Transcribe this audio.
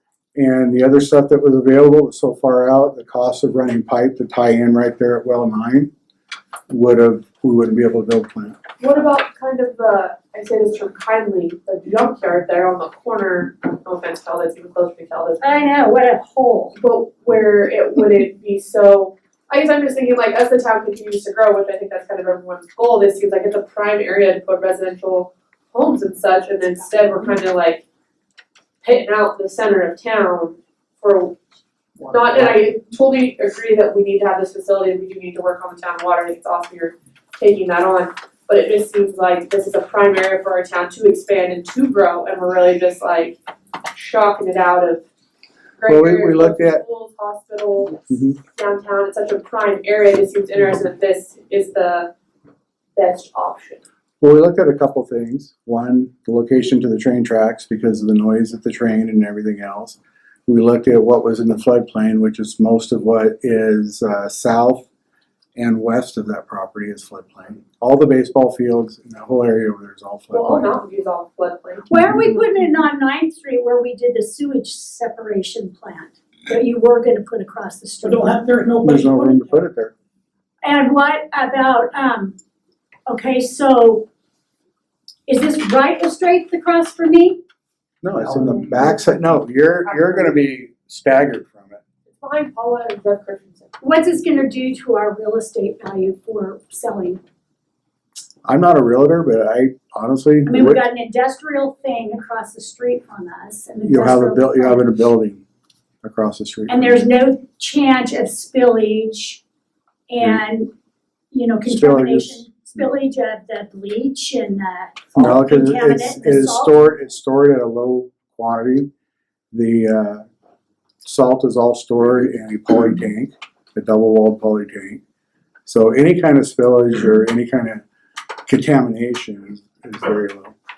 And the other stuff that was available was so far out, the cost of running pipe to tie in right there at well nine would have, we wouldn't be able to build plant. What about kind of the, I say this term kindly, the junkyard there on the corner, no offense, Cal, that's even closer to Cal, that's- I know, what a hole. but where it wouldn't be so, I guess I'm just thinking like, as the town continues to grow, which I think that's kind of everyone's goal, this seems like it's a prime area to put residential homes and such, and instead we're kind of like pitting out the center of town for not, and I totally agree that we need to have this facility, we do need to work on the town water, and it's awesome you're taking that on. But it just seems like this is a prime area for our town to expand and to grow, and we're really just like shocking it out of great Well, we- we areas, looked at- schools, hospitals, Mhm. downtown, it's such a prime area, it just seems interesting that this is the best option. Well, we looked at a couple things. One, the location to the train tracks because of the noise of the train and everything else. We looked at what was in the floodplain, which is most of what is uh, south and west of that property is floodplain. All the baseball fields and that whole area over there is all Well, all floodplain. Mountain View's all floodplain. Where are we putting it on Ninth Street where we did the sewage separation plant that you were gonna put across the we street? don't have, there's no There's place to no put it. room to put it there. And what about, um, okay, so is this right straight across from me? No, it's in the backside. No, you're, you're gonna be staggered from it. It's behind Paula and Jeff Christensen. What's this gonna do to our real estate value for selling? I'm not a realtor, but I honestly, I mean, we got an industrial thing across the street from us, an you'll have a, industrial. buil- you'll have park. a building across the street. And there's no chance of spillage and, you know, contamination. Spillage of the bleach and the No, because it's, contaminant, it the is salt. stored, it's stored at a low quantity. The, uh, salt is all stored in a poly tank, a double-walled poly tank. So any kind of spillage or any kind of contamination is, is very low,